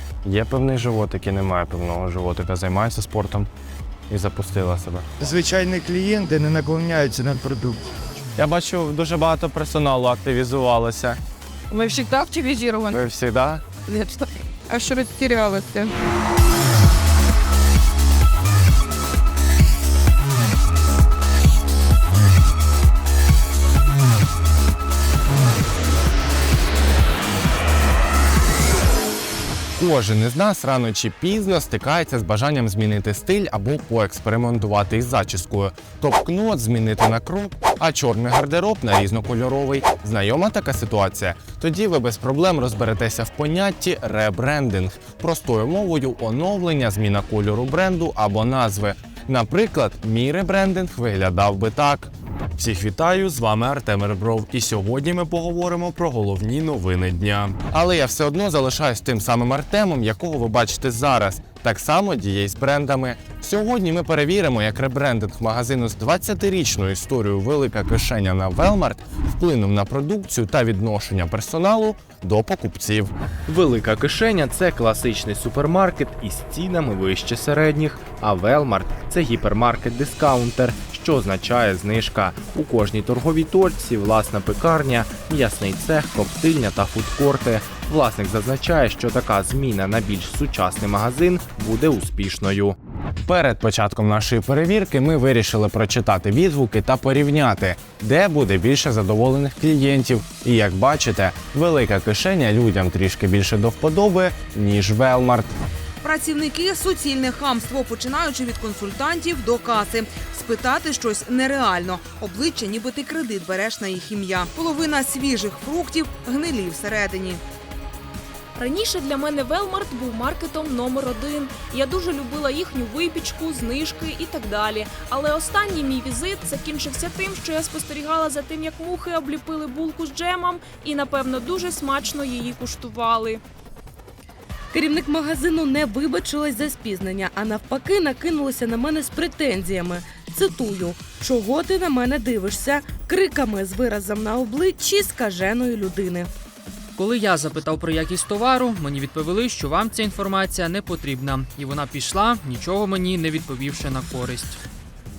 Є певний животик і немає певного животика. Займається спортом і запустила себе. Звичайні клієнти не наклоняються над продуктом. Я бачу, дуже багато персоналу активізувалося. Мы всегда активизированы. Ви завжди? Нет, что- Аж растерялась. Кожен із нас рано чи пізно стикається з бажанням змінити стиль або поекспериментувати із зачіскою. Топ-кнот змінити на кроп, а чорний гардероб на різнокольоровий. Знайома така ситуація? Тоді ви без проблем розберетеся в понятті ребрендинг, простою мовою оновлення, зміна кольору бренду або назви. Наприклад, мій ребрендинг виглядав би так. Всіх вітаю, з вами Артем Ребров, і сьогодні ми поговоримо про головні новини дня. Але я все одно залишаюсь тим самим Артемом, якого ви бачите зараз. Так само діє з брендами. Сьогодні ми перевіримо, як ребрендинг магазину з 20-річною історією Велика кишеня на Велмарт вплинув на продукцію та відношення персоналу до покупців. Велика кишеня це класичний супермаркет із цінами вище середніх, а Велмарт це гіпермаркет-дискаунтер, що означає знижка. У кожній торговій точці власна пекарня, м'ясний цех, коптильня та фудкорти. Власник зазначає, що така зміна на більш сучасний магазин буде успішною. Перед початком нашої перевірки ми вирішили прочитати відгуки та порівняти, де буде більше задоволених клієнтів. І як бачите, велика кишеня людям трішки більше до вподоби, ніж Велмарт. Працівники суцільне хамство, починаючи від консультантів до каси. Спитати щось нереально. Обличчя, ніби ти кредит береш на їх ім'я. Половина свіжих фруктів гнилі всередині. Раніше для мене Велмарт був маркетом номер один. Я дуже любила їхню випічку, знижки і так далі. Але останній мій візит закінчився тим, що я спостерігала за тим, як мухи обліпили булку з джемом, і напевно дуже смачно її куштували. Керівник магазину не вибачилась за спізнення, а навпаки накинулася на мене з претензіями. Цитую: чого ти на мене дивишся? криками з виразом на обличчі скаженої людини. Коли я запитав про якість товару, мені відповіли, що вам ця інформація не потрібна, і вона пішла, нічого мені не відповівши на користь.